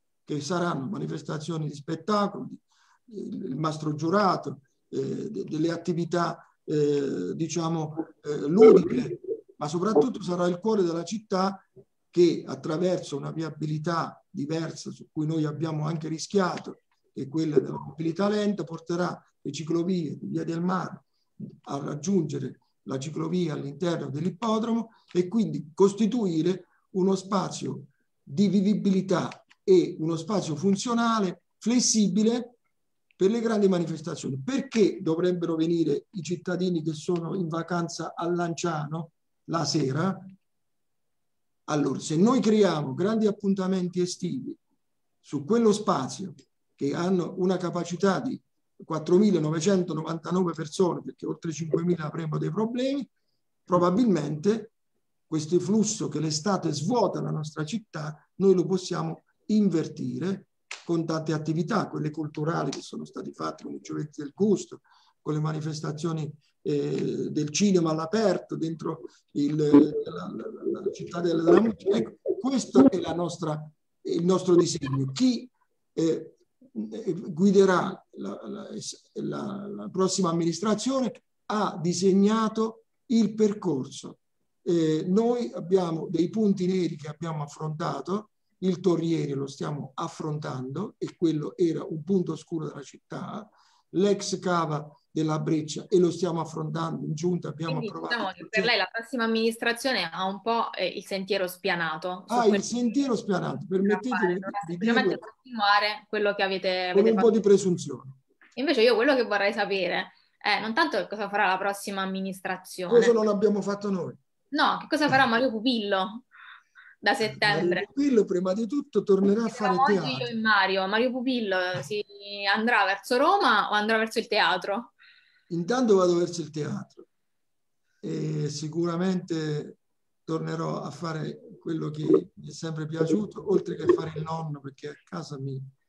che saranno manifestazioni di spettacolo, il mastro giurato, eh, delle attività eh, diciamo eh, ludiche, ma soprattutto sarà il cuore della città che attraverso una viabilità diversa su cui noi abbiamo anche rischiato, che è quella della mobilità lenta, porterà le ciclovie di Via del Mare, a raggiungere la ciclovia all'interno dell'ippodromo e quindi costituire uno spazio di vivibilità e uno spazio funzionale, flessibile per le grandi manifestazioni. Perché dovrebbero venire i cittadini che sono in vacanza a Lanciano la sera? Allora, se noi creiamo grandi appuntamenti estivi su quello spazio che hanno una capacità di 4.999 persone, perché oltre 5.000 avremo dei problemi, probabilmente questo flusso che l'estate svuota la nostra città, noi lo possiamo invertire con tante attività, quelle culturali che sono state fatte con i giovetti del gusto, con le manifestazioni eh, del cinema all'aperto dentro il, la, la, la, città della, della musica. Ecco, questo è nostra, il nostro disegno. Chi eh, guiderà la, la, la, la, prossima amministrazione ha disegnato il percorso. Eh, noi abbiamo dei punti neri che abbiamo affrontato, il Torriere lo stiamo affrontando e quello era un punto oscuro della città, l'ex cava della Breccia e lo stiamo affrontando in giunta, abbiamo Quindi, approvato. Diciamo che per lei la prossima amministrazione ha un po' eh, il sentiero spianato. Ah, il sentiero spianato, permettetemi di dire... continuare quello che avete, avete un po' di presunzione. Invece io quello che vorrei sapere è non tanto cosa farà la prossima amministrazione. Cosa non abbiamo fatto noi. No, che cosa farà Mario Pupillo? Da settembre. Mario Pupillo prima di tutto tornerà a fare oggi teatro. Io e Mario, Mario Pupillo si andrà verso Roma o andrà verso il teatro? Intanto vado verso il teatro e sicuramente tornerò a fare quello che mi è sempre piaciuto, oltre che fare il nonno, perché a casa mi,